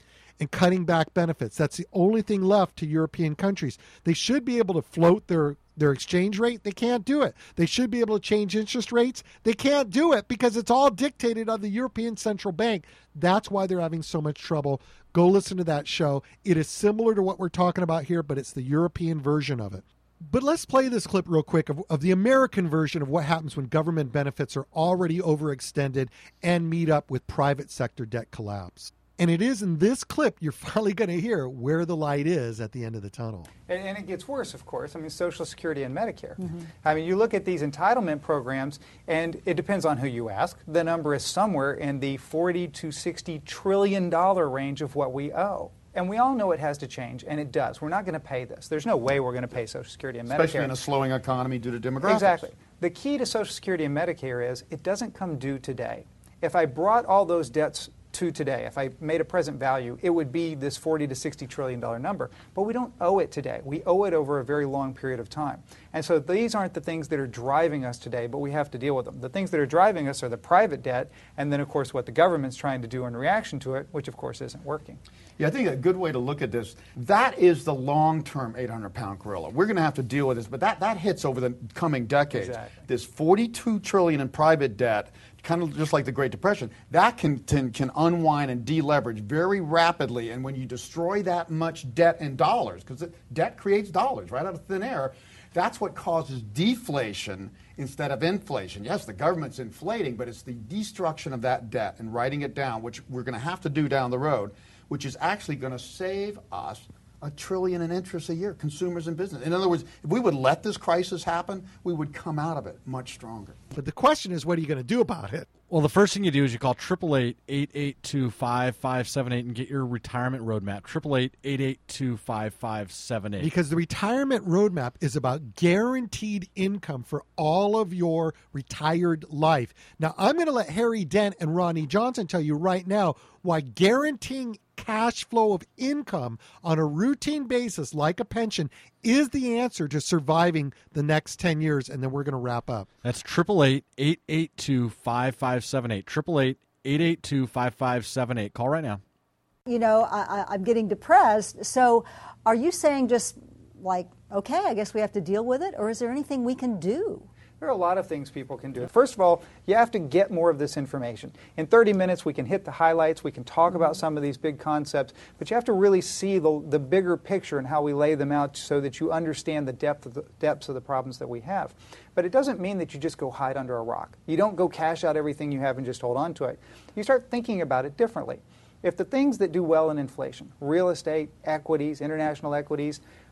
and cutting back benefits. That's the only thing left to European countries. They should be able to float their their exchange rate, they can't do it. They should be able to change interest rates. They can't do it because it's all dictated on the European Central Bank. That's why they're having so much trouble. Go listen to that show. It is similar to what we're talking about here, but it's the European version of it. But let's play this clip real quick of, of the American version of what happens when government benefits are already overextended and meet up with private sector debt collapse. And it is in this clip you're finally going to hear where the light is at the end of the tunnel. And, and it gets worse, of course. I mean, Social Security and Medicare. Mm-hmm. I mean, you look at these entitlement programs, and it depends on who you ask. The number is somewhere in the 40 to 60 trillion dollar range of what we owe. And we all know it has to change, and it does. We're not going to pay this. There's no way we're going to pay Social Security and Medicare. Especially in a slowing economy due to demographics. Exactly. The key to Social Security and Medicare is it doesn't come due today. If I brought all those debts to today. If I made a present value, it would be this 40 to 60 trillion dollar number. But we don't owe it today. We owe it over a very long period of time. And so these aren't the things that are driving us today, but we have to deal with them. The things that are driving us are the private debt and then of course what the government's trying to do in reaction to it, which of course isn't working. Yeah, I think a good way to look at this, that is the long-term 800-pound gorilla. We're going to have to deal with this, but that, that hits over the coming decades. Exactly. This 42 trillion in private debt kind of just like the Great Depression, that can, can, can unwind and deleverage very rapidly. And when you destroy that much debt in dollars, because debt creates dollars right out of thin air, that's what causes deflation instead of inflation. Yes, the government's inflating, but it's the destruction of that debt and writing it down, which we're going to have to do down the road, which is actually going to save us a trillion in interest a year, consumers and business. In other words, if we would let this crisis happen, we would come out of it much stronger. But the question is, what are you going to do about it? Well, the first thing you do is you call 888-882-5578 and get your retirement roadmap. 888-882-5578. Because the retirement roadmap is about guaranteed income for all of your retired life. Now, I'm going to let Harry Dent and Rodney Johnson tell you right now why guaranteeing cash flow of income on a routine basis, like a pension, is the answer to surviving the next 10 years. And then we're going to wrap up. That's 888 882 5578. 888 882 5578. Call right now. You know, I, I'm getting depressed. So are you saying just like, okay, I guess we have to deal with it? Or is there anything we can do? There are a lot of things people can do. First of all, you have to get more of this information. In 30 minutes, we can hit the highlights, we can talk about mm-hmm. some of these big concepts, but you have to really see the, the bigger picture and how we lay them out so that you understand the, depth of the depths of the problems that we have. But it doesn't mean that you just go hide under a rock. You don't go cash out everything you have and just hold on to it. You start thinking about it differently. If the things that do well in inflation, real estate, equities, international equities,